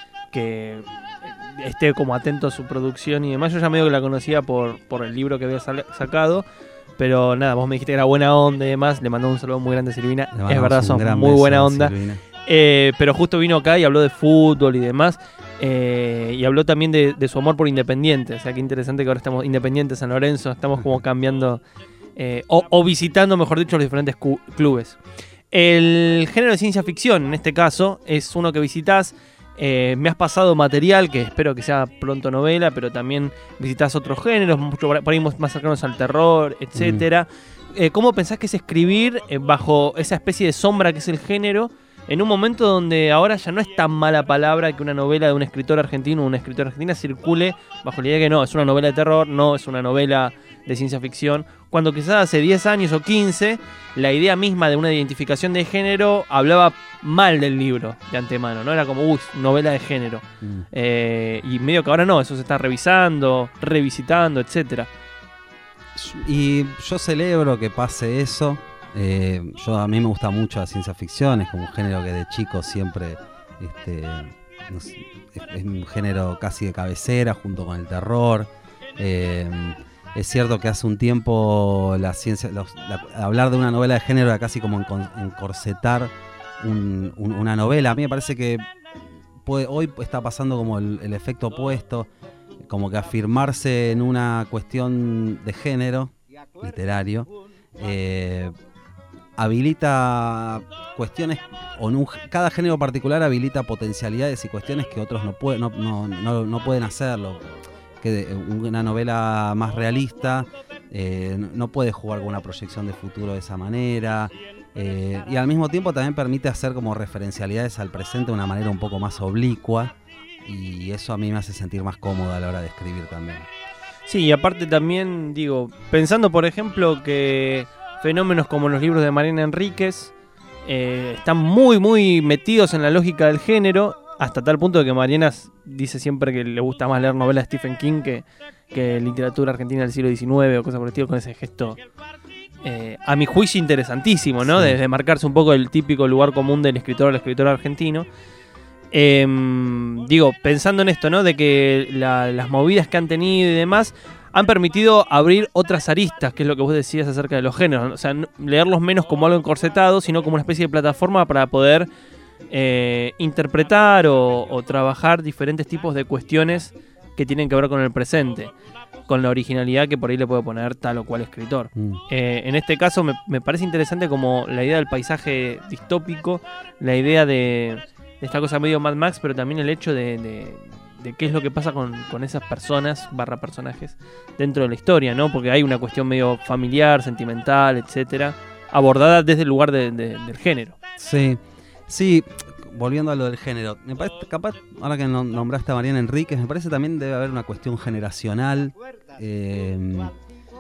que, que esté como atento a su producción y demás. Yo ya medio que la conocía por, por el libro que había sacado. Pero nada, vos me dijiste que era buena onda y demás. Le mandó un saludo muy grande a Silvina. Es verdad, son muy buena onda. Eh, pero justo vino acá y habló de fútbol y demás. Eh, y habló también de, de su amor por Independiente. O sea, qué interesante que ahora estamos Independiente San Lorenzo. Estamos como cambiando eh, o, o visitando, mejor dicho, los diferentes clubes. El género de ciencia ficción, en este caso, es uno que visitas. eh, me has pasado material que espero que sea pronto novela, pero también visitas otros géneros, mucho por ahí más cercanos al terror, etcétera. eh, cómo pensás que es escribir bajo esa especie de sombra que es el género, en un momento donde ahora ya no es tan mala palabra que una novela de un escritor argentino o una escritora argentina circule bajo la idea de que no, es una novela de terror, no es una novela de ciencia ficción, cuando quizás hace 10 años o 15 la idea misma de una identificación de género hablaba mal del libro de antemano, ¿no? Era como, uy, novela de género. Mm. Eh, y medio que ahora no, eso se está revisando, revisitando, etcétera. Y yo celebro que pase eso. Eh, yo a mí me gusta mucho la ciencia ficción, es como un género que de chico siempre este, es, un género casi de cabecera junto con el terror. Eh, es cierto que hace un tiempo la ciencia, hablar de una novela de género era casi como encorsetar un- un- una novela. A mí me parece que puede- hoy está pasando como el, el efecto opuesto, como que afirmarse en una cuestión de género literario eh, habilita cuestiones, o un cada género particular habilita potencialidades y cuestiones que otros no, pueden no, no- no- no pueden hacerlo. Que una novela más realista eh, no- puede jugar con una proyección de futuro de esa manera. eh, y al mismo tiempo también permite hacer como referencialidades al presente de una manera un poco más oblicua. Y eso a mí me hace sentir más cómodo a la hora de escribir también. Sí, y aparte también, digo, pensando por ejemplo que fenómenos como los libros de Mariana Enríquez eh, están muy, muy metidos en la lógica del género, hasta tal punto de que Mariana dice siempre que le gusta más leer novelas de Stephen King que, que literatura argentina del siglo XIX o cosas por el estilo, con ese gesto, eh, a mi juicio, interesantísimo, ¿no? Sí. Desde marcarse un poco el típico lugar común del escritor o el escritor argentino. Em, digo, pensando en esto, ¿no? De que la- las movidas que han tenido y demás han permitido abrir otras aristas, que es lo que vos decías acerca de los géneros. O sea, leerlos menos como algo encorsetado, sino como una especie de plataforma para poder eh, interpretar o, o trabajar diferentes tipos de cuestiones que tienen que ver con el presente, con la originalidad que por ahí le puede poner tal o cual escritor. Mm. Eh, en este caso me, me parece interesante como la idea del paisaje distópico, la idea de, de esta cosa medio Mad Max, pero también el hecho de, de- de qué es lo que pasa con, con esas personas barra personajes dentro de la historia, ¿no? Porque hay una cuestión medio familiar, sentimental, etcétera, abordada desde el lugar de- de- del género. Sí, sí, volviendo a lo del género, me parece, capaz, ahora que no- nombraste a Mariana Enríquez, me parece también debe haber una cuestión generacional, eh,